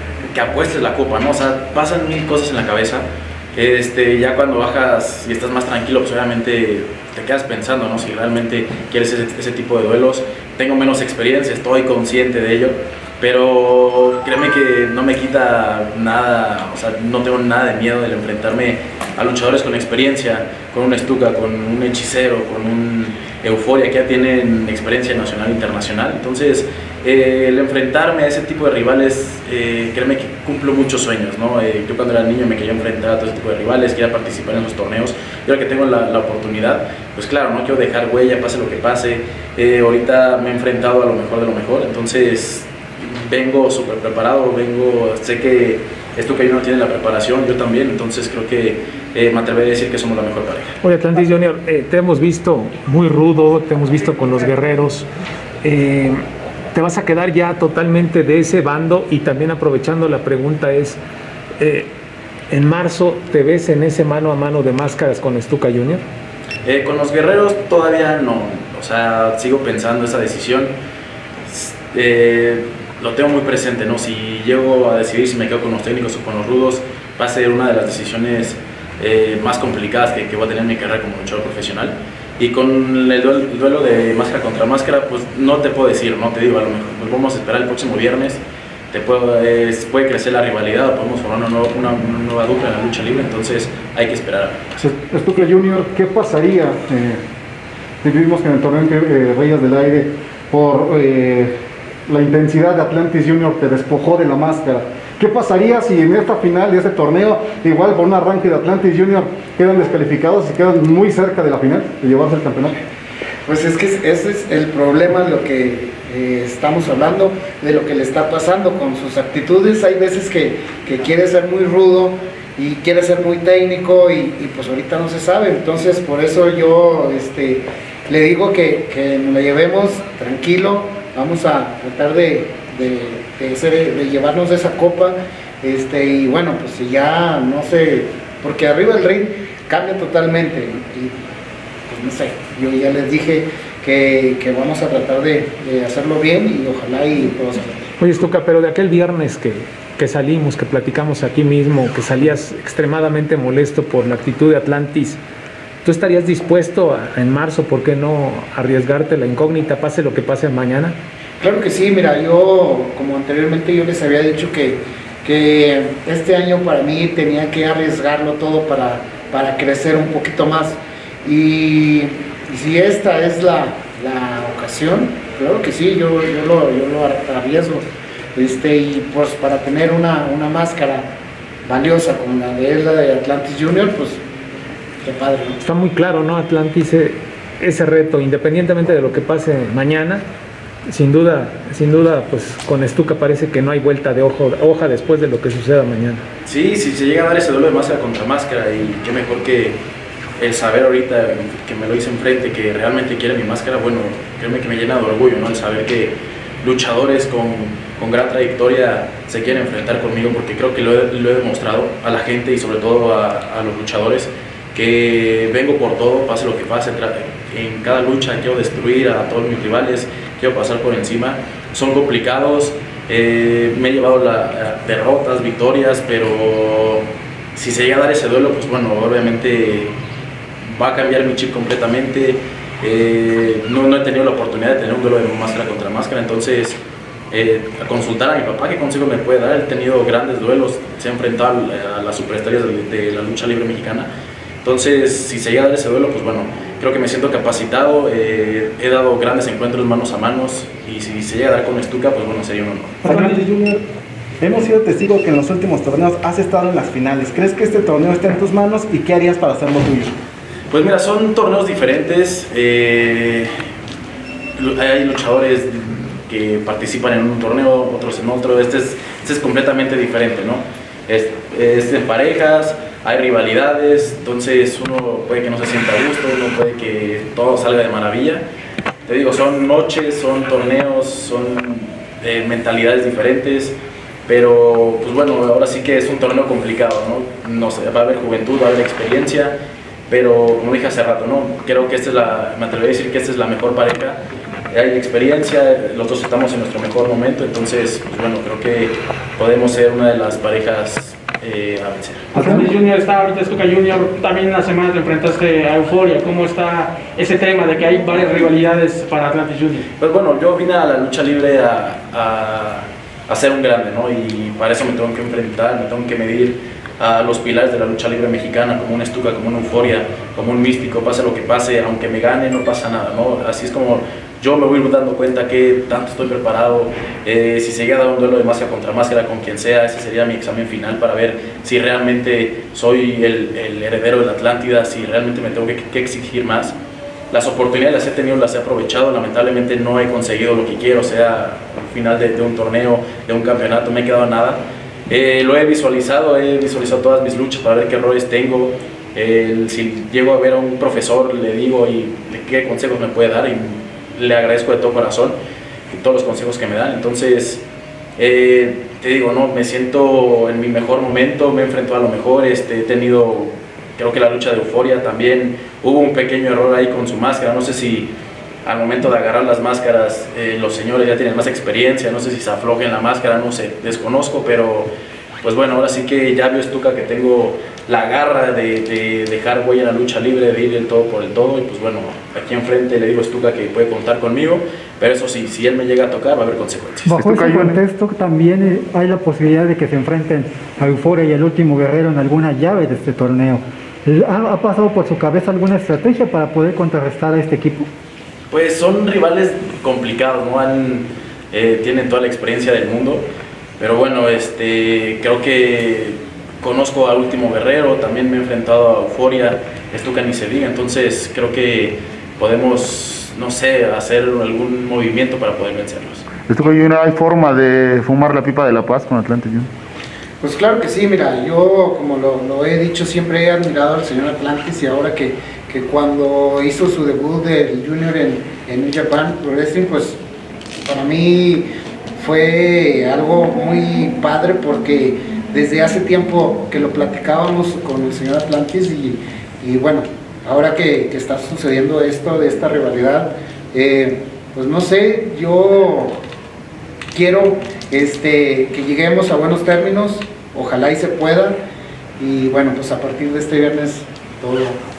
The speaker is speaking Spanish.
que apuestes la copa, ¿no? O sea, pasan mil cosas en la cabeza. Este, ya cuando bajas y estás más tranquilo, pues obviamente te quedas pensando, ¿no? Si realmente quieres ese, tipo de duelos. Tengo menos experiencia, estoy consciente de ello, pero créeme que no me quita nada, o sea, no tengo nada de miedo de enfrentarme a luchadores con experiencia, con un estuca, con un hechicero, con un euforia que ya tienen experiencia nacional e internacional. Entonces, eh, el enfrentarme a ese tipo de rivales, eh, créeme que cumplo muchos sueños, ¿no? Eh, yo cuando era niño me quería enfrentar a todo ese tipo de rivales, quería participar en los torneos, y ahora que tengo la, oportunidad, pues claro, no quiero dejar huella, pase lo que pase, ahorita me he enfrentado a lo mejor de lo mejor, entonces vengo súper preparado, vengo, sé que esto que no tiene la preparación, yo también, entonces creo que eh, me atrevería a decir que somos la mejor pareja. Oye, Atlantis Junior, eh, te hemos visto muy rudo, te hemos visto con los guerreros. Eh, ¿Te vas a quedar ya totalmente de ese bando? Y también aprovechando la pregunta es, eh, ¿en marzo te ves en ese mano a mano de máscaras con Stuka Junior? Eh, con los guerreros todavía no, o sea, sigo pensando esa decisión. Eh, lo tengo muy presente, ¿no? Si llego a decidir si me quedo con los técnicos o con los rudos, va a ser una de las decisiones eh, más complicadas que, que voy a tener en mi carrera como luchador profesional. Y con el duelo, el duelo de máscara contra máscara, pues no te puedo decir, no te digo, a lo mejor pues vamos a esperar el próximo viernes. Te puedo, eh, puede crecer la rivalidad, podemos formar una nueva, una, una nueva dupla en la lucha libre, entonces hay que esperar. Stuka Junior, ¿qué pasaría? Eh, vimos que en el torneo que eh, Reyes del Aire, por eh, la intensidad de Atlantis Junior, te despojó de la máscara. ¿Qué pasaría si en esta final de este torneo, igual por un arranque de Atlantis Junior, quedan descalificados y quedan muy cerca de la final, de llevarse el campeonato? Pues es que ese es el problema, lo que eh, estamos hablando, de lo que le está pasando con sus actitudes. Hay veces que, que quiere ser muy rudo y quiere ser muy técnico y, y, pues ahorita no se sabe. Entonces por eso yo este, le digo que, que nos la llevemos tranquilo, vamos a tratar de, de, de, ser- de llevarnos esa copa. Este, y bueno, pues ya no sé, porque arriba del ring cambia totalmente. Y, pues no sé, yo ya les dije que, que vamos a tratar de, de hacerlo bien y ojalá y todos Oye, Stuka, pero de aquel viernes que, que salimos, que platicamos aquí mismo, que salías extremadamente molesto por la actitud de Atlantis, ¿tú estarías dispuesto a- en marzo, por qué no, arriesgarte la incógnita, pase lo que pase mañana? Claro que sí, mira, yo como anteriormente yo les había dicho que, que este año para mí tenía que arriesgarlo todo para, para crecer un poquito más. Y, si esta es la, la ocasión, claro que sí, yo, yo, lo, yo lo arriesgo. Este, y pues para tener una, una máscara valiosa como la de él, la de Atlantis Junior, pues qué padre. Está muy claro, ¿no, Atlantis? eh, Ese reto, independientemente de lo que pase mañana, sin duda, sin duda, pues con Stuka parece que no hay vuelta de ojo, hoja después de lo que suceda mañana. Sí, si se llega a dar ese duelo de máscara contra máscara y qué mejor que el saber ahorita que me lo hice enfrente, que realmente quiere mi máscara, bueno, créeme que me llena de orgullo, ¿no? El saber que luchadores con, con gran trayectoria se quieren enfrentar conmigo porque creo que lo he, lo he demostrado a la gente y sobre todo a, a los luchadores que vengo por todo, pase lo que pase, en cada lucha quiero destruir a todos mis rivales, quiero pasar por encima, son complicados, eh, me he llevado la- derrotas, victorias, pero si se llega a dar ese duelo, pues bueno, obviamente va a cambiar mi chip completamente. Eh, no, no he tenido la oportunidad de tener un duelo de máscara contra máscara, entonces eh, a consultar a mi papá qué consejo me puede dar. He tenido grandes duelos, se ha enfrentado a las superestrellas de, de la lucha libre mexicana. Entonces, si se llega a dar ese duelo, pues bueno, creo que me siento capacitado, eh, he dado grandes encuentros manos a manos y si se llega a dar con Estuca, pues bueno, sería un honor. Hemos sido testigos que en los últimos torneos has estado en las finales. ¿Crees que este torneo está en tus manos y qué harías para hacerlo tuyo? Pues mira, son torneos diferentes. eh, hay luchadores que participan en un torneo, otros en otro. Este es, este es completamente diferente, ¿no? Es, es en parejas, hay rivalidades, entonces uno puede que no se sienta a gusto, uno puede que todo salga de maravilla. Te digo, son noches, son torneos, son eh, mentalidades diferentes. Pero, pues bueno, ahora sí que es un torneo complicado, ¿no? No sé, va a haber juventud, va a haber experiencia, pero como dije hace rato, ¿no? Creo que esta es la, me atrevería a decir que esta es la mejor pareja. Hay experiencia, los dos estamos en nuestro mejor momento, entonces, pues bueno, creo que podemos ser una de las parejas eh, a vencer. Atlantis Junior está ahorita Stuka Junior, también en la semana te enfrentaste a Euforia, ¿cómo está ese tema de que hay varias rivalidades para Atlantis Junior? Pues bueno, yo vine a la lucha libre a, a, a ser un grande, ¿no? Y para eso me tengo que enfrentar, me tengo que medir a los pilares de la lucha libre mexicana, como una estuca, como una euforia, como un místico, pase lo que pase, aunque me gane, no pasa nada, ¿no? Así es como yo me voy dando cuenta que tanto estoy preparado, eh, si se llega a dar un duelo de máscara contra máscara con quien sea, ese sería mi examen final para ver si realmente soy el, el heredero de la Atlántida, si realmente me tengo que, que exigir más. las oportunidades las he tenido, las he aprovechado, lamentablemente no he conseguido lo que quiero, sea, al final de, de un torneo, de un campeonato, me he quedado nada. Eh, lo he visualizado, he visualizado todas mis luchas para ver qué errores tengo. El- si llego a ver a un profesor, le digo y qué consejos me puede dar y le agradezco de todo corazón todos los consejos que me dan. Entonces, eh, te digo, no, me siento en mi mejor momento, me he enfrentado a lo mejor, este, he tenido, creo que la lucha de euforia también, hubo un pequeño error ahí con su máscara, no sé si al momento de agarrar las máscaras eh, los señores ya tienen más experiencia, no sé si se aflojen la máscara, no sé, desconozco, pero pues bueno, ahora sí que ya vio Estuca que tengo la garra de, de dejar huella en la lucha libre, de ir el todo por el todo, y pues bueno, aquí enfrente le digo a Estuca que puede contar conmigo, pero eso sí, si él me llega a tocar va a haber consecuencias. Bajo ese contexto también eh, hay la posibilidad de que se enfrenten a Euforia y el último guerrero en alguna llave de este torneo. ¿Ha, ha pasado por su cabeza alguna estrategia para poder contrarrestar a este equipo? Pues son rivales complicados, ¿no? Han, eh, tienen toda la experiencia del mundo, pero bueno, este, creo que conozco al último guerrero, también me he enfrentado a Euforia, Estuca ni se diga, entonces creo que podemos, no sé, hacer algún movimiento para poder vencerlos. Estuca Junior, ¿hay forma de fumar la pipa de la paz con Atlantis Junior? Pues claro que sí, mira, yo como lo, lo he dicho, siempre he admirado al señor Atlantis y ahora que, que cuando hizo su debut del Junior en, en New Japan Pro Wrestling, pues para mí fue algo muy padre porque desde hace tiempo que lo platicábamos con el señor Atlantis y, bueno, ahora que, que está sucediendo esto de esta rivalidad, eh, pues no sé, yo quiero este, que lleguemos a buenos términos, ojalá y se pueda. Y bueno, pues a partir de este viernes todo,